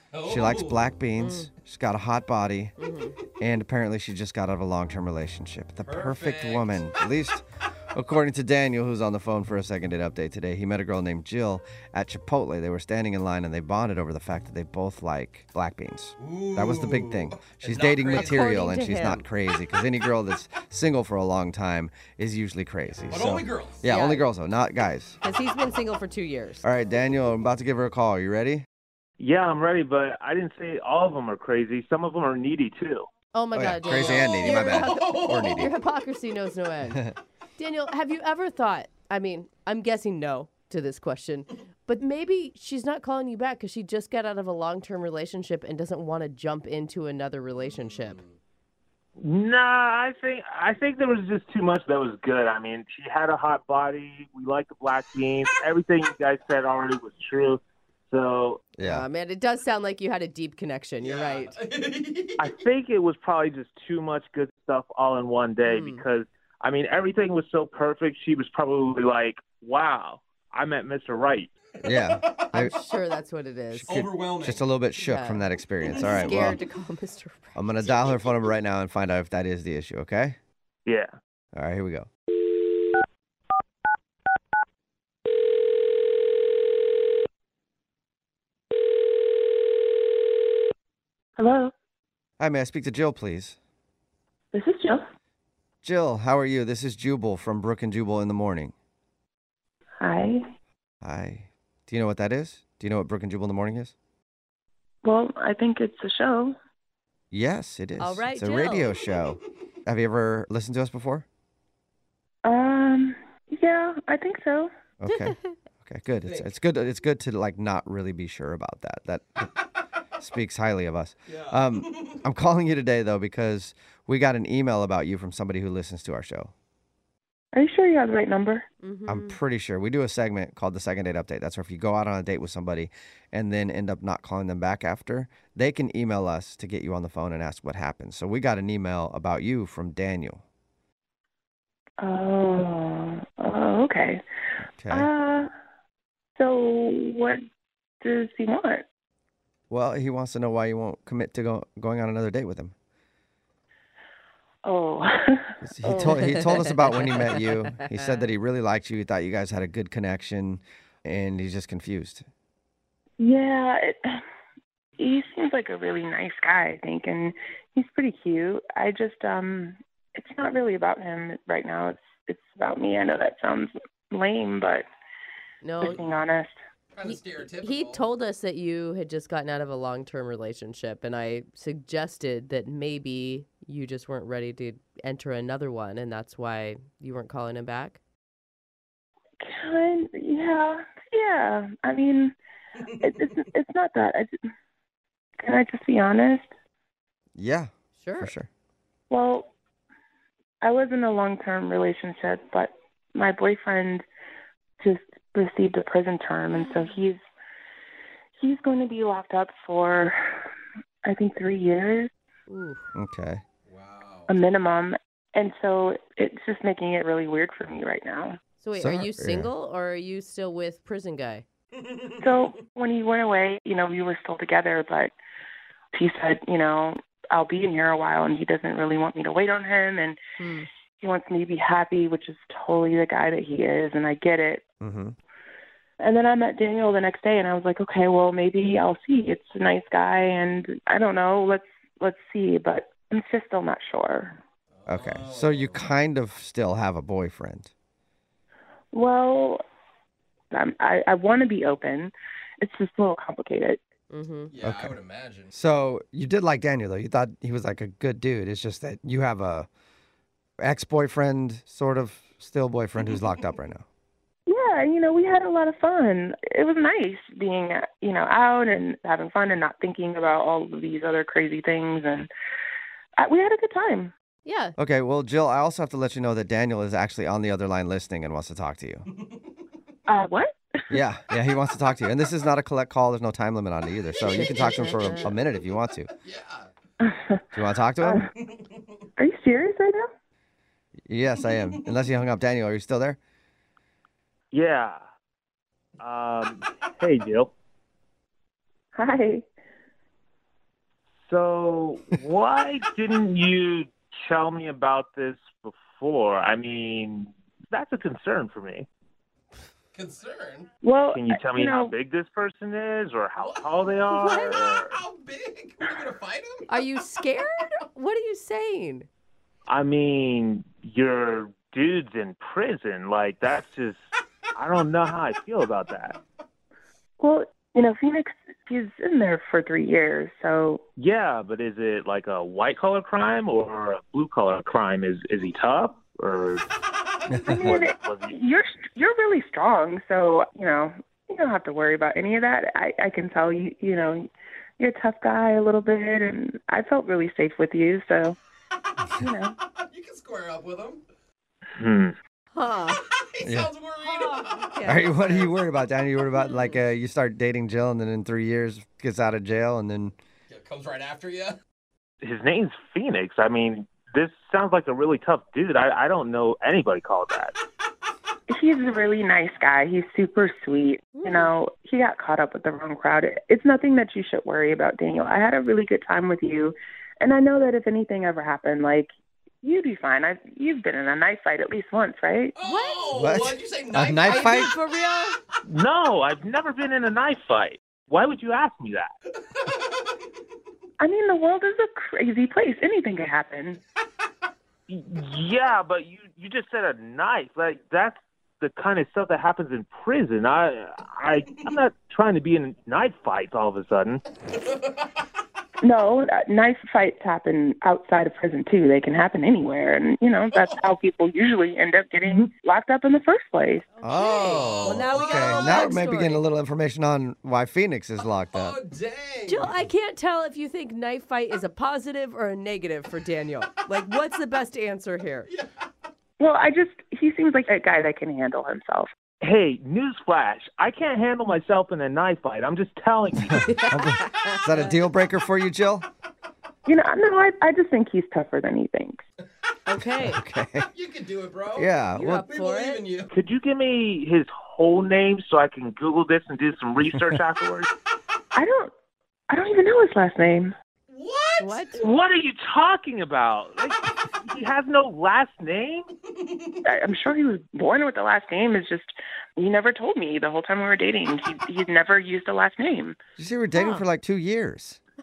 She likes black Mm. beans, she's got a hot body, Mm-hmm. and apparently she just got out of a long term relationship. The perfect, woman, at least according to Daniel, who's on the phone for a second date update today. He met a girl named Jill at Chipotle. They were standing in line and they bonded over the fact that they both like black beans. That was the big thing. She's dating material According and to she's him. not crazy because any girl that's single for a long time is usually crazy. But only girls. Yeah, Yeah. only girls though, not guys. Because he's been single for two years. All right, Daniel, I'm about to give her a call. Are you ready? Yeah, I'm ready, but I didn't say all of them are crazy. Some of them are needy too. Oh my Oh, yeah. God, Crazy and Daniel. needy, my Your bad. hypocr- Or needy. Your hypocrisy knows no end. Daniel, have you ever thought? I mean, I'm guessing no to this question, but maybe she's not calling you back because she just got out of a long-term relationship and doesn't want to jump into another relationship. Nah, I think I think there was just too much that was good. I mean, she had a hot body. We liked the black beans. Everything you guys said already was true. So Yeah. Uh, man, it does sound like you had a deep connection. You're right. I think it was probably just too much good stuff all in one day because I mean everything was so perfect. She was probably like, "Wow, I met Mr. Right." Yeah. I'm I- sure that's what it is. Good. Overwhelming. Just a little bit shook Yeah. from that experience. I'm All right, well, scared to call Mr. Right. I'm going to dial her phone number right now and find out if that is the issue, okay? Yeah. All right, here we go. Hello, Hi, may I speak to Jill, please? this is Jill. Jill, how are you? This is Jubal from Brook and Jubal in the Morning. Hi. Hi. Do you know what that is? Do you know what Brook and Jubal in the Morning is? Well, I think it's a show. Yes, it is. All right, it's a Jill. radio show. Have you ever listened to us before? Um, yeah, I think so. Okay. Okay, good. It's, it's good. It's good to like not really be sure about that. That that speaks highly of us. Um, I'm calling you today though because we got an email about you from somebody who listens to our show. Are you sure you have the right number? Mm-hmm. Mm-hmm. I'm pretty sure we do a segment called the second date update. That's where if you go out on a date with somebody and then end up not calling them back after, they can email us to get you on the phone and ask what happened. So we got an email about you from Daniel. Oh, oh okay. Okay. Uh, so what does he want? well, he wants to know why you won't commit to go, going on another date with him. Oh, He told he told us about when he met you. He said that he really liked you. He thought you guys had a good connection, and he's just confused. yeah. It, he seems like a really nice guy, I think, and he's pretty cute. I just um, it's not really about him right now. It's it's about me. I know that sounds lame, but No, just being honest. kind of He- stereotypical. He told us that you had just gotten out of a long term relationship, and I suggested that maybe you just weren't ready to enter another one, and that's why you weren't calling him back. Kind, yeah, yeah. I mean, it, it's it's not that. I ju- can I just be honest? Yeah, Sure. for sure. Well, I was in a long-term relationship, but my boyfriend just received a prison term, and so he's he's going to be locked up for I think three years, Ooh. Okay. Wow. a minimum. And so it's just making it really weird for me right now. So, wait, are Sorry. you single or are you still with prison guy? So when he went away, you know, we were still together, but he said, you know, I'll be in here a while, and he doesn't really want me to wait on him, and Hmm. he wants me to be happy, which is totally the guy that he is, and I get it. Mm-hmm. And then I met Daniel the next day, and I was like, okay, well, maybe I'll see. It's a nice guy, and I don't know, let's let's see, but I'm just still not sure. Okay. Oh. So you kind of still have a boyfriend. Well, I'm, I I want to be open. It's just a little complicated. Mm-hmm. Yeah, Okay. I would imagine. So you did like Daniel though. You thought he was like a good dude. It's just that you have a ex boyfriend, sort of still boyfriend who's locked up right now. Yeah, you know, we had a lot of fun. It was nice being, you know, out and having fun and not thinking about all of these other crazy things. And I, we had a good time. Yeah. Okay, well, Jill, I also have to let you know that Daniel is actually on the other line listening and wants to talk to you. Uh, what? Yeah, yeah, he wants to talk to you. And this is not a collect call. There's no time limit on it either. So you can talk to him for a, a minute if you want to. Do you want to talk to him? Are you serious right now? Yes, I am. Unless you hung up. Daniel, are you still there? Yeah. Um, hey, Jill. Hi. So why didn't you tell me about this before? I mean, that's a concern for me. Concern? Well, Can you tell me how know, big this person is, or how tall they Uh, are? or- How big? Are you gonna fight him? Are you scared? what are you saying? I mean, your dude's in prison. Like that's just. I don't know how I feel about that. Well, you know, Phoenix, he's in there for three years, so Yeah, but is it like a white collar crime or a blue collar crime? Is is he tough or I mean, was he? you're you're really strong, so you know you don't have to worry about any of that. I I can tell you, you know, you're a tough guy a little bit, and I felt really safe with you, so you know. you can square up with him. Hmm. Huh. He Yeah. sounds worried. Uh, Oh, Okay. Are you, what are you worried about, Daniel? You worried about like uh, you start dating Jill and then in three years gets out of jail and then Yeah, comes right after you. His name's Phoenix. I mean, this sounds like a really tough dude. I I don't know anybody called that. He's a really nice guy. He's super sweet. You know, he got caught up with the wrong crowd. It- It's nothing that you should worry about, Daniel. I had a really good time with you, and I know that if anything ever happened, like you'd be fine. I've you've been in a knife fight at least once, right? Oh, What? what? did you say? a Knife? knife fight? fight? For real? No, I've never been in a knife fight. Why would you ask me that? Uh. I mean, the world is a crazy place. Anything could happen. Yeah, but you you just said a knife. Like that's the kind of stuff that happens in prison. I I I'm not trying to be in knife fights all of a sudden. No, that- knife fights happen outside of prison too. They can happen anywhere, and you know that's how people usually end up getting locked up in the first place. Oh, Well, now we got okay. a little now we're maybe backstory. getting a little information on why Phoenix is locked up. Oh, dang. Jill, I can't tell if you think knife fight is a positive or a negative for Daniel. Like, what's the best answer here? Well, I just he seems like a guy that can handle himself. Hey, newsflash! I can't handle myself in a knife fight. I'm just telling you. Oh, Is that a deal breaker for you, Jill? You know, no, I I just think he's tougher than he thinks. Okay. You can do it, bro. Yeah. You're well, up We for believe it. in you. Could you give me his whole name so I can Google this and do some research afterwards? I don't I don't even know his last name. What? What? what are you talking about? Like, he has no last name. I, I'm sure he was born with the last name. It's just he never told me the whole time we were dating. He he's never used a last name. you see, we were dating Huh. for like two years.